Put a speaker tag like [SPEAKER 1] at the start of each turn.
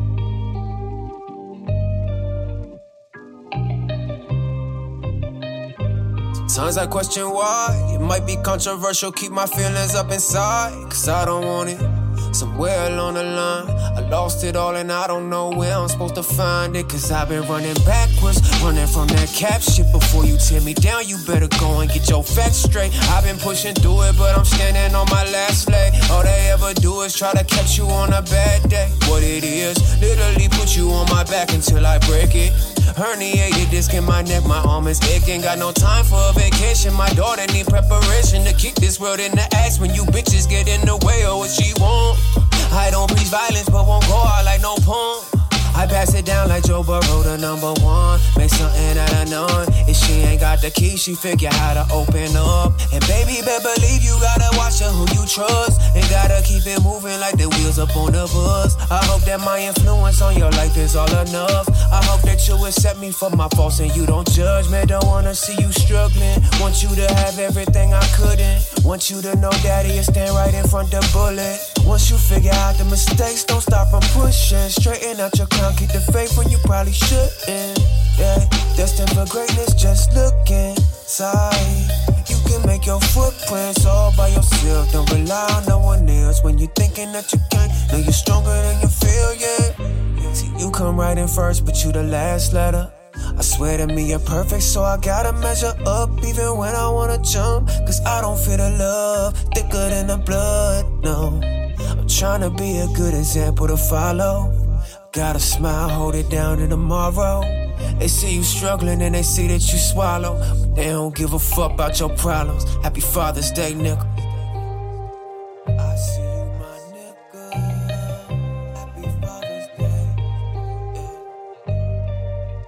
[SPEAKER 1] Times I question why. It might be controversial, keep my feelings up inside. Cause I don't want it. Somewhere along the line, I lost it all and I don't know where I'm supposed to find it. Cause I've been running backwards, running from that cap shit. Before you tear me down, you better go and get your facts straight. I've been pushing through it, but I'm standing on my last leg. All they ever do is try to catch you on a bad day. What it is, literally put you on my back until I break it. Herniated disc in my neck, my arm is aching. Got no time for a vacation. My daughter need preparation to kick this world in the ass when you bitches get in the way of what she want. I don't preach violence, but won't go out like no punk. I pass it down like Joe Burrow, the number one. Make something out of none. If she ain't got the key, she figure how to open up. And baby, better believe you gotta watch her who you trust. And gotta keep it moving like the wheels up on the bus. I hope that my influence on your life is all enough. I hope that you accept me for my faults and you don't judge me. Don't wanna see you struggling. Want you to have everything I couldn't. Want you to know daddy is stand right in front the bullet. Once you figure out the mistakes, don't stop from pushing. Straighten out your crown, keep the faith when you probably shouldn't. Yeah, destined for greatness, just look inside. You can make your footprints all by yourself. Don't rely on no one else when you're thinking that you can't. Know you're stronger than you feel, yeah. See, you come right in first, but you the last letter. I swear to me, you're perfect, so I gotta measure up even when I wanna jump. Cause I don't feel the love thicker than the blood, no. I'm trying to be a good example to follow. Gotta smile, hold it down to tomorrow. They see you struggling and they see that you swallow. But they don't give a fuck about your problems. Happy Father's Day, nigga.